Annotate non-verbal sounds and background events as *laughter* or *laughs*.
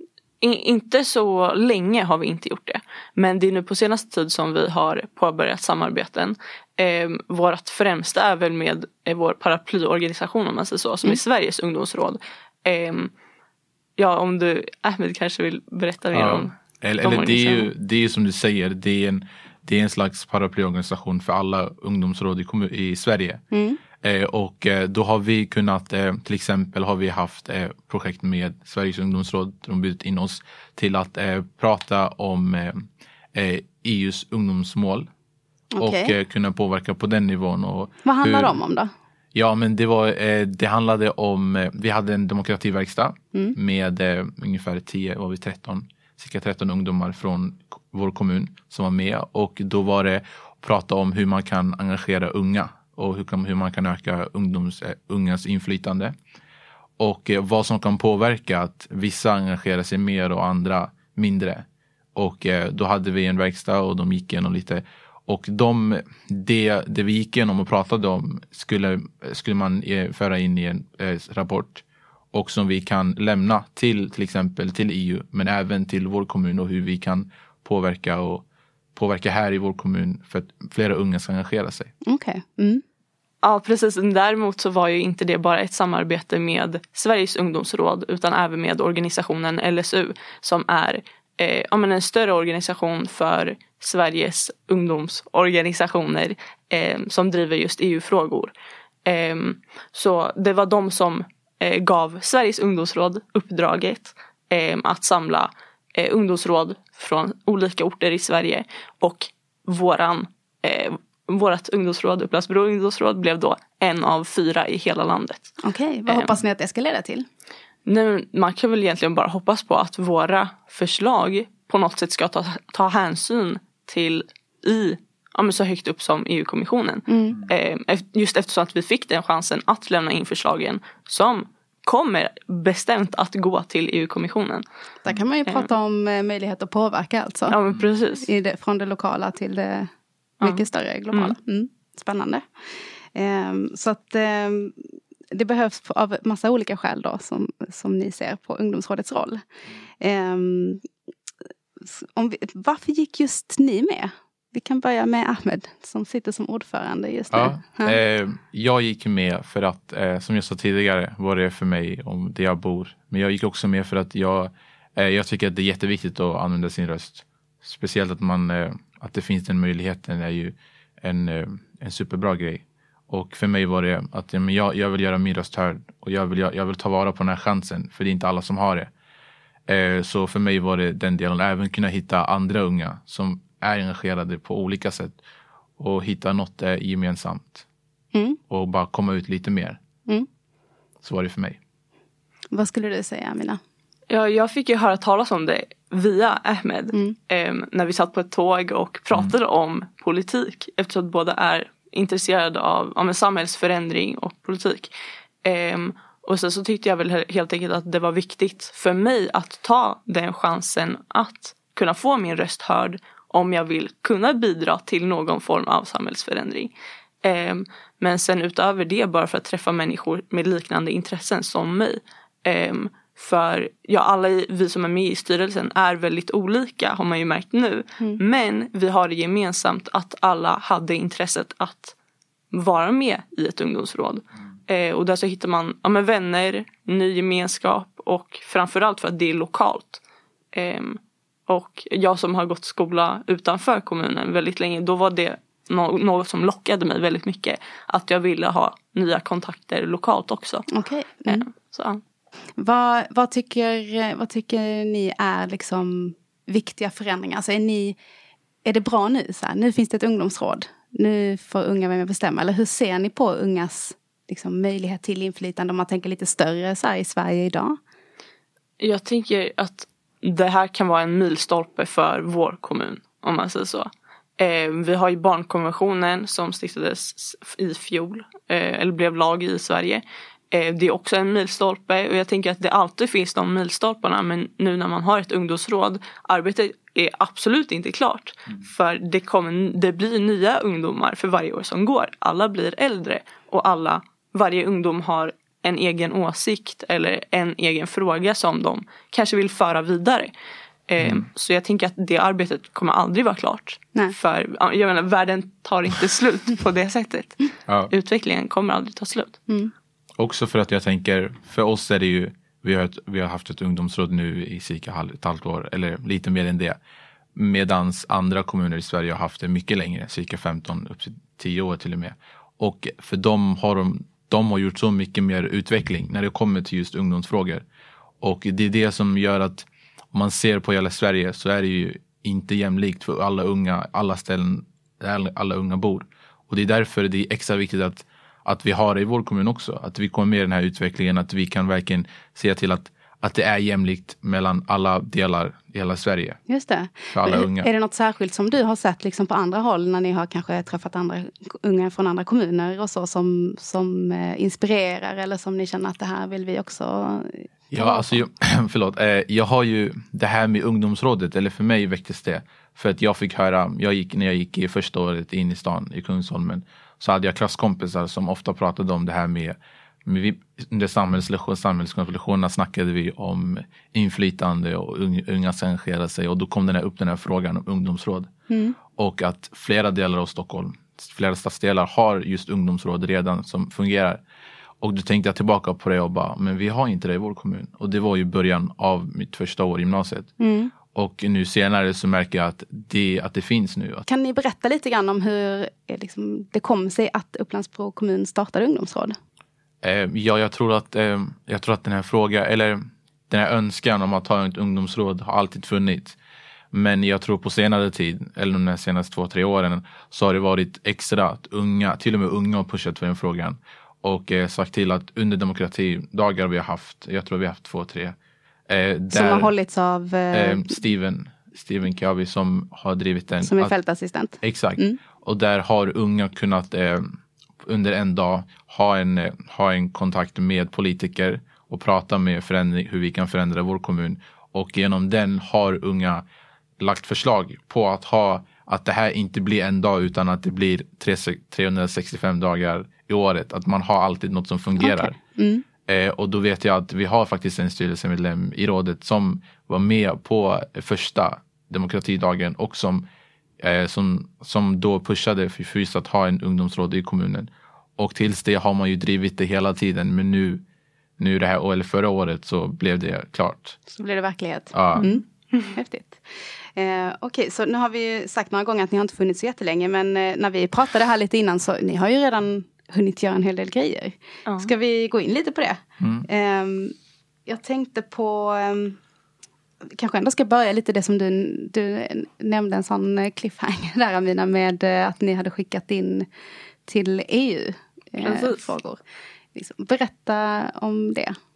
in, inte så länge har vi inte gjort det. Men det är nu på senaste tid som vi har påbörjat samarbeten. Eh, vårt främsta är väl med eh, vår paraplyorganisation om man säger så, som mm. är Sveriges ungdomsråd. Eh, ja, om du, Ahmed kanske vill berätta mer ja. om eller, eller det är ju det är som du säger, det är en det är en slags paraplyorganisation för alla ungdomsråd i, i Sverige. Mm. Eh, och eh, då har vi kunnat, eh, till exempel har vi haft eh, projekt med Sveriges ungdomsråd, de bjudit in oss till att eh, prata om EUs eh, e ungdomsmål. Okay. Och kunna påverka på den nivån. Och Vad handlar hur, de om då? Ja men det var, det handlade om, vi hade en demokrativerkstad mm. med ungefär 10, var vi 13, cirka 13 ungdomar från vår kommun som var med och då var det att prata om hur man kan engagera unga och hur, hur man kan öka ungdoms, eh, ungas inflytande. Och eh, vad som kan påverka att vissa engagerar sig mer och andra mindre. Och eh, då hade vi en verkstad och de gick igenom lite och de, det, det vi gick igenom och pratade om skulle, skulle man föra in i en rapport och som vi kan lämna till till exempel till EU men även till vår kommun och hur vi kan påverka och påverka här i vår kommun för att flera unga ska engagera sig. Okay. Mm. Ja precis, däremot så var ju inte det bara ett samarbete med Sveriges ungdomsråd utan även med organisationen LSU som är eh, ja, men en större organisation för Sveriges ungdomsorganisationer eh, som driver just EU-frågor. Eh, så det var de som eh, gav Sveriges ungdomsråd uppdraget eh, att samla eh, ungdomsråd från olika orter i Sverige och våran eh, Vårat ungdomsråd, Upplands-Bro ungdomsråd, blev då en av fyra i hela landet. Okej, okay, vad hoppas ni att det ska leda till? Nu, man kan väl egentligen bara hoppas på att våra förslag på något sätt ska ta, ta hänsyn till i ja, men så högt upp som EU-kommissionen. Mm. Eh, just eftersom att vi fick den chansen att lämna in förslagen som kommer bestämt att gå till EU-kommissionen. Där kan man ju prata om eh, möjlighet att påverka alltså. Ja men precis. Det, från det lokala till det mycket ja. större globala. Mm. Mm. Spännande. Um, så att um, det behövs av massa olika skäl då som, som ni ser på ungdomsrådets roll. Um, vi, varför gick just ni med? Vi kan börja med Ahmed som sitter som ordförande just nu. Ja, eh, jag gick med för att, eh, som jag sa tidigare, vad det är för mig om där jag bor. Men jag gick också med för att jag, eh, jag tycker att det är jätteviktigt att använda sin röst. Speciellt att, man, eh, att det finns den möjligheten är ju en, eh, en superbra grej. Och för mig var det att jag, jag vill göra min röst hörd och jag vill, jag, jag vill ta vara på den här chansen för det är inte alla som har det. Eh, så för mig var det den delen, även kunna hitta andra unga som är engagerade på olika sätt och hitta något gemensamt. Mm. Och bara komma ut lite mer. Mm. Så var det för mig. Vad skulle du säga Amina? Ja, jag fick ju höra talas om det via Ahmed mm. eh, när vi satt på ett tåg och pratade mm. om politik eftersom båda är intresserade av ja, samhällsförändring och politik. Eh, och sen så tyckte jag väl helt enkelt att det var viktigt för mig att ta den chansen att kunna få min röst hörd om jag vill kunna bidra till någon form av samhällsförändring. Eh, men sen utöver det bara för att träffa människor med liknande intressen som mig. Eh, för ja, alla vi som är med i styrelsen är väldigt olika har man ju märkt nu. Mm. Men vi har det gemensamt att alla hade intresset att vara med i ett ungdomsråd. Eh, och där så hittar man ja, vänner, ny gemenskap och framförallt för att det är lokalt. Och jag som har gått skola utanför kommunen väldigt länge, då var det något som lockade mig väldigt mycket. Att jag ville ha nya kontakter lokalt också. Okay. Mm. Eh, så. Vad, vad, tycker, vad tycker ni är liksom viktiga förändringar? Alltså är, ni, är det bra nu? Så här, nu finns det ett ungdomsråd. Nu får unga vara med och bestämma. Eller hur ser ni på ungas liksom, möjlighet till inflytande om man tänker lite större så här, i Sverige idag? Jag tänker att det här kan vara en milstolpe för vår kommun om man säger så. Eh, vi har ju barnkonventionen som stiftades i fjol, eh, eller blev lag i Sverige. Eh, det är också en milstolpe och jag tänker att det alltid finns de milstolparna men nu när man har ett ungdomsråd, arbetet är absolut inte klart. Mm. För det, kommer, det blir nya ungdomar för varje år som går. Alla blir äldre och alla, varje ungdom har en egen åsikt eller en egen fråga som de kanske vill föra vidare. Eh, mm. Så jag tänker att det arbetet kommer aldrig vara klart. Nej. För jag menar, världen tar inte *laughs* slut på det sättet. Ja. Utvecklingen kommer aldrig ta slut. Mm. Också för att jag tänker, för oss är det ju, vi har, ett, vi har haft ett ungdomsråd nu i cirka ett halvt år, eller lite mer än det. Medans andra kommuner i Sverige har haft det mycket längre, cirka 15 upp till 10 år till och med. Och för dem har de, de har gjort så mycket mer utveckling när det kommer till just ungdomsfrågor. Och det är det som gör att om man ser på hela Sverige så är det ju inte jämlikt för alla unga, alla ställen där alla unga bor. Och det är därför det är extra viktigt att att vi har det i vår kommun också. Att vi kommer med i den här utvecklingen, att vi kan verkligen se till att, att det är jämlikt mellan alla delar i hela Sverige. Just det. För alla unga. Är det något särskilt som du har sett liksom på andra håll när ni har kanske träffat andra unga från andra kommuner och så som, som eh, inspirerar eller som ni känner att det här vill vi också Ja, alltså, jag, *clears throat* förlåt. Eh, jag har ju det här med ungdomsrådet, eller för mig väcktes det. För att jag fick höra, jag gick, när jag gick i första året in i stan i Kungsholmen så hade jag klasskompisar som ofta pratade om det här med, med vi, under samhällskunskapslektionerna snackade vi om inflytande och unga ska engagera sig och då kom den här, upp den här frågan om ungdomsråd. Mm. Och att flera delar av Stockholm, flera stadsdelar har just ungdomsråd redan som fungerar. Och då tänkte jag tillbaka på det och bara, men vi har inte det i vår kommun. Och det var ju början av mitt första år i gymnasiet. Mm. Och nu senare så märker jag att det, att det finns nu. Kan ni berätta lite grann om hur eh, liksom, det kom sig att Upplandsbro kommun startade ungdomsråd? Eh, ja, jag tror, att, eh, jag tror att den här frågan, eller den här önskan om att ha ett ungdomsråd har alltid funnits. Men jag tror på senare tid, eller de senaste två, tre åren, så har det varit extra att unga, till och med unga har pushat för den frågan. Och eh, sagt till att under demokratidagar vi har haft, jag tror vi har haft två, tre, Eh, där, som har hållits av eh, eh, Steven, Steven Kavi som har drivit den. Som är fältassistent. Exakt. Mm. Och där har unga kunnat eh, under en dag ha en, ha en kontakt med politiker och prata med förändring, hur vi kan förändra vår kommun. Och genom den har unga lagt förslag på att ha att det här inte blir en dag utan att det blir 365 dagar i året. Att man har alltid något som fungerar. Okay. Mm. Eh, och då vet jag att vi har faktiskt en styrelsemedlem i rådet som var med på första demokratidagen och som, eh, som, som då pushade för FUS att ha en ungdomsråd i kommunen. Och tills det har man ju drivit det hela tiden men nu, nu det här, eller förra året så blev det klart. Så blev det verklighet. Ja. Mm. *laughs* Häftigt. Eh, Okej, okay, så nu har vi sagt några gånger att ni har inte funnits så jättelänge men eh, när vi pratade här lite innan så ni har ju redan hunnit göra en hel del grejer. Ja. Ska vi gå in lite på det? Mm. Um, jag tänkte på um, kanske ändå ska börja lite det som du, du nämnde en sån cliffhanger där Amina med uh, att ni hade skickat in till EU-frågor. Uh, liksom, berätta om det.